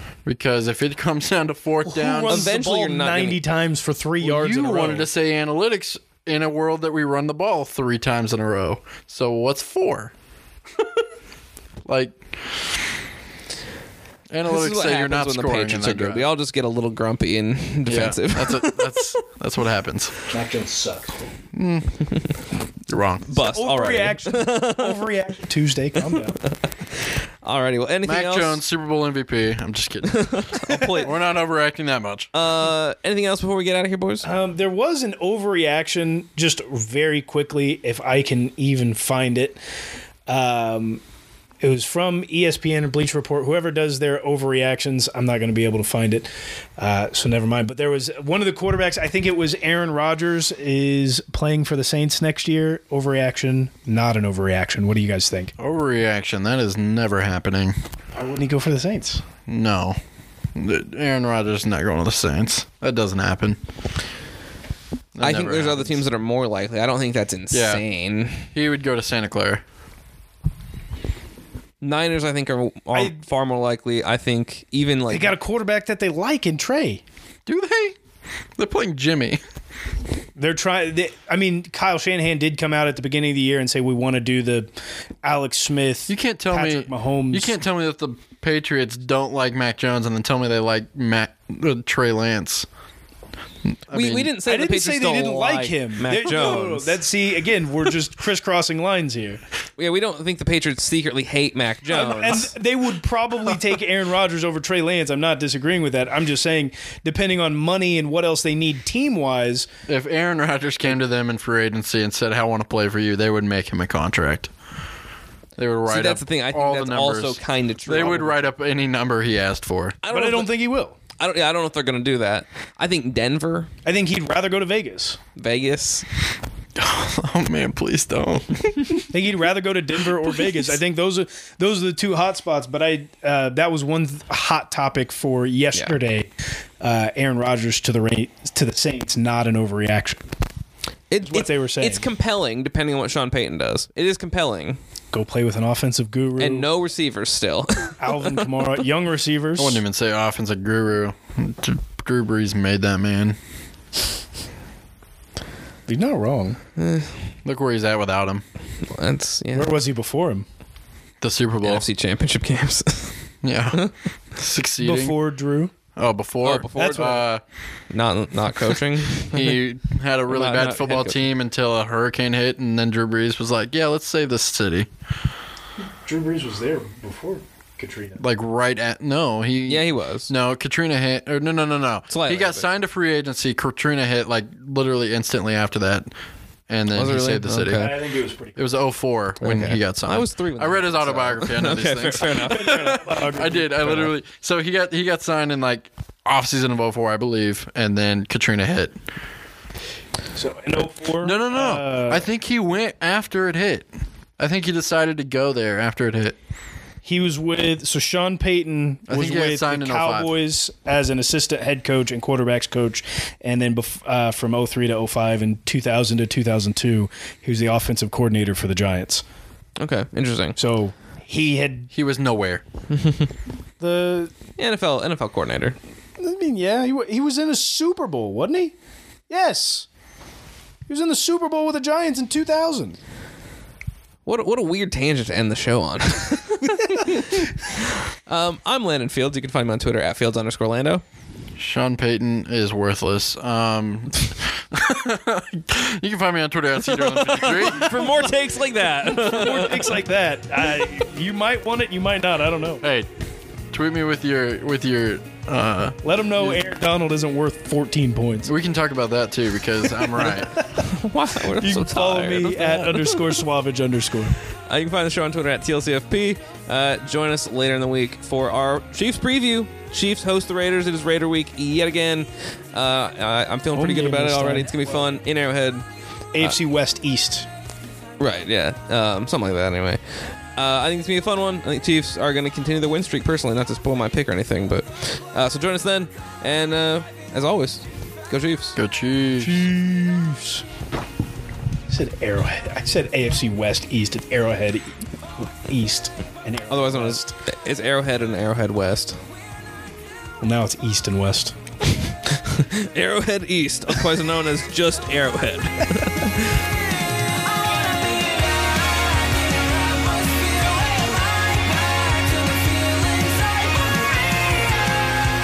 because if it comes down to fourth down, Who runs Eventually the you're ball not 90 gonna- times for three yards you in a row? wanted to say analytics in a world that we run the ball three times in a row. So what's four? like This analytics is what say you're not happens when the scoring in Patriots are that good. drive. We all just get a little grumpy and Yeah, defensive. that's a, that's that's what happens. Mac Jones sucks. You're wrong. Bust. All right. Overreaction. Overreaction. Tuesday. Calm down. All righty. Well, anything Mac else? Jones, Super Bowl MVP. I'm just kidding. Please. We're not overacting that much. Uh, anything else before we get out of here, boys? Um, there was an overreaction, just very quickly, if I can even find it. Um, it was from E ESPN and Bleach Report. Whoever does their overreactions, I'm not going to be able to find it, uh, so never mind. But there was one of the quarterbacks. I think it was Aaron Rodgers is playing for the Saints next year. Overreaction, not an overreaction. What do you guys think? Overreaction. That is never happening. Why wouldn't he go for the Saints? No. Aaron Rodgers is not going to the Saints. That doesn't happen. That I think never there's other happens. teams that are more likely. I don't think that's insane. He would go to Santa Clara. Niners, I think, are, are I- far more likely. I think even They like got a quarterback that they like in Trey. Do they? They're playing Jimmy. They're trying. They, I mean, Kyle Shanahan did come out at the beginning of the year and say we want to do the Alex Smith. You can't tell Patrick me Mahomes. You can't tell me that the Patriots don't like Mac Jones, and then tell me they like Mac uh, Trey Lance. I we, mean, we didn't say I the didn't Patriots say they don't didn't like him. Mac They- Jones. no, no, no, That's see again. We're just crisscrossing lines here, yeah, we don't think the Patriots secretly hate Mac Jones. and they would probably take Aaron Rodgers over Trey Lance. I'm not disagreeing with that. I'm just saying, depending on money and what else they need team wise, If Aaron Rodgers came to them in free agency and said, "I want to play for you," they would make him a contract. They would write See, that's up the thing. I all think that's the numbers. also kind of true. they would write up any number he asked for. I don't but know I if don't the- think he will. I don't. Yeah, I don't know if they're going to do that. I think Denver, I think he'd rather go to Vegas. Vegas. Oh man, please don't. I think he'd rather go to Denver or Vegas. I think those are those are the two hot spots. But I uh, that was one th- hot topic for yesterday. Uh, Aaron Rodgers to the Ra- to the Saints, not an overreaction. It, what they were saying. It's compelling, depending on what Sean Payton does. It is compelling, Go play with an offensive guru and no receivers still. Alvin Kamara, young receivers. I wouldn't even say offensive guru. Drew Brees made that man. You're not wrong. Look where he's at without him. that's yeah. Where was he before him? The Super Bowl. NFC Championship games. Yeah. Succeeding. Before Drew. Oh, before. Oh, before. That's uh, not not coaching. he had a really Not- bad not football head coach. team until a hurricane hit, and then Drew Brees was like, "Yeah, let's save this city." Drew Brees was there before Katrina. Like right at no, he yeah, he was. no Katrina hit or no no no no Slightly, he got but- signed to free agency. Katrina hit like literally instantly after that, and then Was it he really? saved the city. Okay. I think it was pretty. It was 04 when Okay. he got signed. I was three when I that read his happened, so- autobiography. I know Okay, these fair, things. fair enough. I did. I literally. So he got he got signed in like off season of 04, I believe, and then Katrina hit. So in 04, No, no, no. uh, I think he went after it hit. I think he decided to go there after it hit. He was with so Sean Payton I was think he got with signed the in 05. Cowboys as an assistant head coach and quarterbacks coach, and then bef- uh, from 03 to 05 and 2000 to 2002, he was the offensive coordinator for the Giants. Okay, interesting. So he had He was nowhere. the. NFL NFL coordinator. I mean, yeah, he, wa- he was in a Super Bowl, wasn't he? Yes, he was in the Super Bowl with the Giants in 2000. What a, what a weird tangent to end the show on. um, I'm Landon Fields. You can find me on Twitter at Fields underscore Lando. Sean Payton is worthless. Um, you can find me on Twitter at Cedar53. For more takes like that. More picks like that, uh, you might want it, you might not. I don't know. hey, tweet me with your with your. Uh, Let him know Aaron Donald isn't worth 14 points. we can talk about that too because I'm right. wow, we're You so can follow tired. me at underscore suavage underscore. Uh, you can find the show on Twitter at TLCFP. Uh, join us later in the week for our Chiefs preview. Chiefs host the Raiders. It is Raider week yet again. Uh, I, I'm feeling pretty Home good game about it this already. time. It's going to be fun in Arrowhead. AFC West East. Right, yeah. Um, something like that, anyway. Uh, I think it's going to be a fun one. I think Chiefs are going to continue the win streak, personally, not to spoil my pick or anything. But uh, So join us then. And uh, as always, go Chiefs. Go Chiefs. Chiefs. I said Arrowhead. I said AFC West East and Arrowhead East. And Arrowhead. Otherwise, known as, it's Arrowhead and Arrowhead West. Well, now it's East and West. Arrowhead East, otherwise known as just Arrowhead.